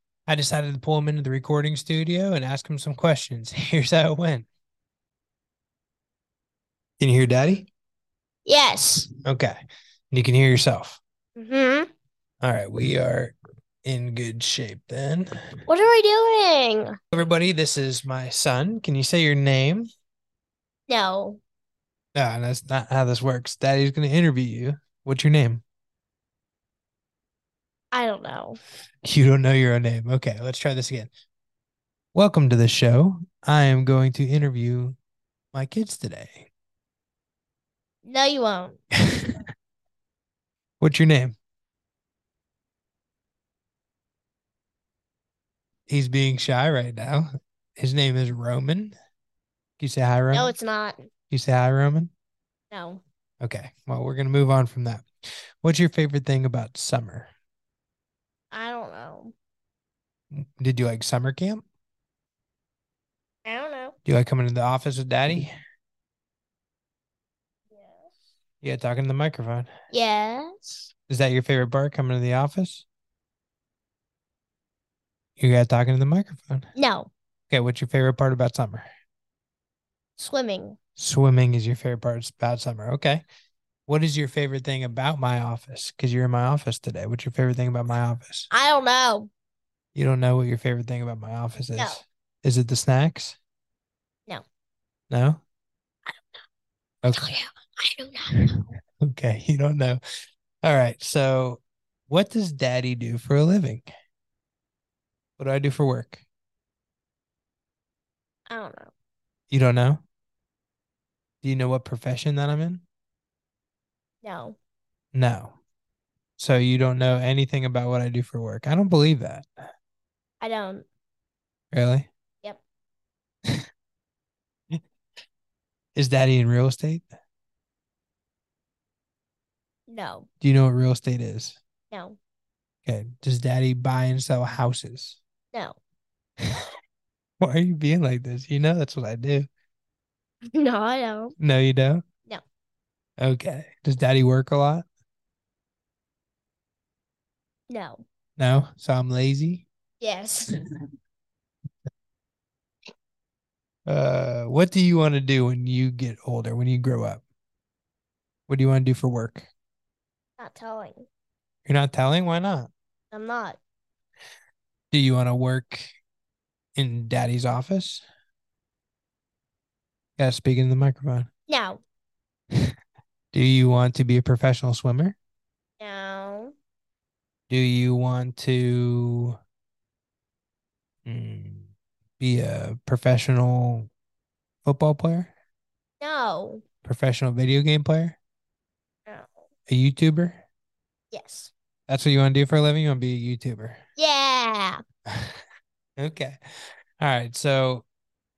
I decided to pull them into the recording studio and ask them some questions. Here's how it went. Can you hear daddy? Yes. Okay. And you can hear yourself. hmm All right. We are in good shape then. What are we doing? Everybody, this is my son. Can you say your name? No. No, that's not how this works. Daddy's going to interview you. What's your name? I don't know. You don't know your own name. Okay, let's try this again. Welcome to the show. I am going to interview my kids today. No, you won't. What's your name? He's being shy right now. His name is Roman. Can you say hi, Roman? No, it's not. Can you say hi, Roman? No. Okay. Well, we're going to move on from that. What's your favorite thing about summer? I don't know. Did you like summer camp? I don't know. Do you like coming to the office with daddy? Yes. Yeah, talking to the microphone. Yes. Is that your favorite part coming to the office? You got talking to the microphone. No. Okay, what's your favorite part about summer? Swimming. Swimming is your favorite part about summer. Okay. What is your favorite thing about my office? Because you're in my office today. What's your favorite thing about my office? I don't know. You don't know what your favorite thing about my office is. No. Is it the snacks? No. No? No, Okay. Oh, I do not know. Okay. You don't know. All right. So, what does daddy do for a living? What do I do for work? I don't know. You don't know? Do you know what profession that I'm in? No. No. So you don't know anything about what I do for work. I don't believe that. I don't. Really? Yep. Is daddy in real estate? No. Do you know what real estate is? No. Okay. Does daddy buy and sell houses? No. Why are you being like this? You know that's what I do. No, I don't. No, you don't? No. Okay. Does daddy work a lot? No. No. So I'm lazy. Yes. Uh, what do you want to do when you get older, when you grow up? What do you want to do for work? not telling. You're not telling? Why not? I'm not. Do you want to work in daddy's office? Yeah, speak into the microphone. No. Do you want to be a professional swimmer? No. Do you want to mm, be a professional football player, No. professional video game player, No. a YouTuber? Yes. That's what you want to do for a living? You want to be a YouTuber? Yeah. Okay. All right. So